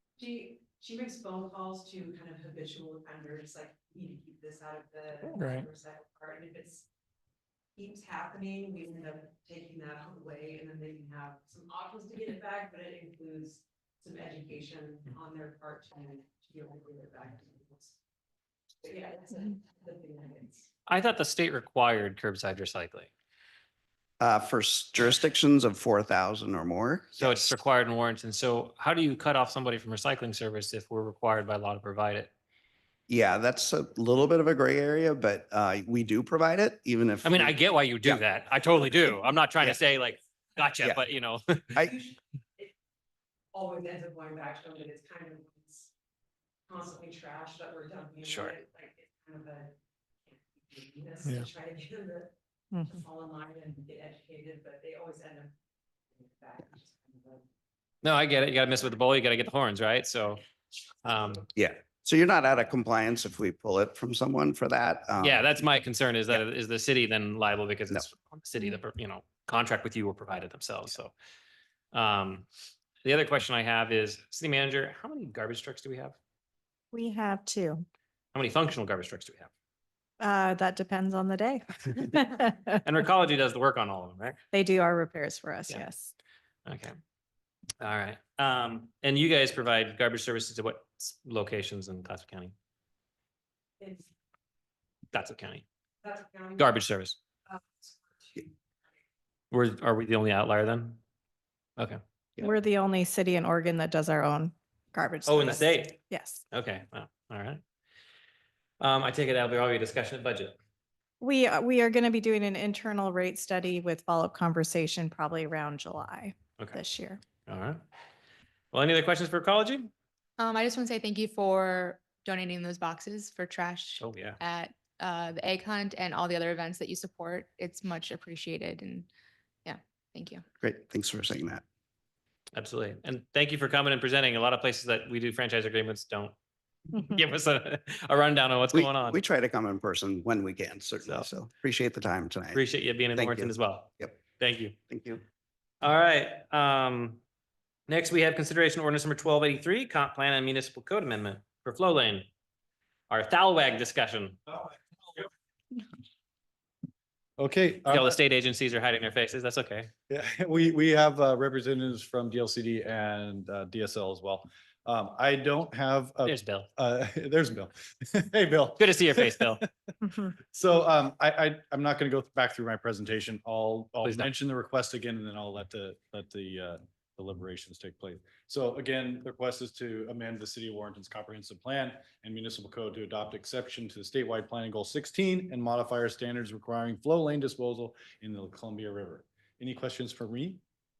she, she makes phone calls to kind of habitual offenders, like, you need to keep this out of the Right. recycle part, and if it's keeps happening, we end up taking that away, and then they can have some options to get it back, but it includes some education on their part to, to be able to get it back. to people's- But yeah, that's a, the thing that it's. I thought the state required curbside recycling. Uh, for s- jurisdictions of four thousand or more. So it's required in Warrington. So how do you cut off somebody from recycling service if we're required by law to provide it? Yeah, that's a little bit of a gray area, but, uh, we do provide it, even if. I mean, we- I get why you Yeah. do that. I totally do. I'm not trying Yeah. to say like, gotcha, Yeah. but you know, I- usually it Always ends up going back to them, and it's kind of it's constantly trash that we're dumping. Sure. it, Like, it's kind of a. This Yeah. to try to get them to Hmm. Mhm. to fall in line and get educated, but they always end up. getting it back, which is kind of a- no, I get it. You gotta miss with the bull, you gotta get the horns, right? So, um, So you're not out of compliance if we pull it from someone for that. um, yeah, that's my concern is that is the city then liable because No. it's the city that, you know, contract with you or provided themselves, so. Um, the other question I have is, city manager, how many garbage trucks do we have? We have two. How many functional garbage trucks do we have? Uh, that depends on the day. And Recology does the work on all of them, right? They do our repairs for us, Yeah. yes. Okay. All right. Um, and you guys provide garbage services to what s- locations in Clatsop County? It's, Clatsop County, that's. kind of- garbage service. uh, it's- We're, are we the only outlier then? Okay. Yeah. We're the only city in Oregon that does our own garbage. Oh, in the service. state. Yes. Okay. Wow. All right. Um, I take it that'll be all your discussion of budget. We, uh, we are going to be doing an internal rate study with follow-up conversation probably around July Okay. this year. All right. Well, any other questions for Recology? Um, I just want to say thank you for donating those boxes for trash Oh, yeah. at uh, the egg hunt and all the other events that you support. It's much appreciated and yeah, thank you. Great, thanks for saying that. Absolutely. And thank you for coming and presenting. A lot of places that we do franchise agreements don't Mm-hmm. give us a, a rundown on what's Hmm. We- going on. We try to come in person when we can, So- certainly. So appreciate the time tonight. Appreciate you being in Thank Warrington you. as well. Yep. Thank you. Thank you. All right, um, next we have consideration ordinance number twelve eighty-three, comp plan and municipal code amendment for flow lane. Our Thalwag discussion. Okay. uh, All the state agencies are hiding their faces. That's okay. yeah, We, we have uh, representatives from DLCD and uh, DSL as well. Um, I don't have, a- There's Bill. uh, there's Bill. Hey, Bill. Good to see your face, Bill. Mm-hmm. So um, I, I, I'm not going to go back through my presentation. I'll, I'll Please don't. mention the request again and then I'll let the, let the uh, deliberations take place. So again, the request is to amend the city of Warrenton's comprehensive plan and municipal code to adopt exception to the statewide planning goal sixteen and modify our standards requiring flow lane disposal in the Columbia River. Any questions for me?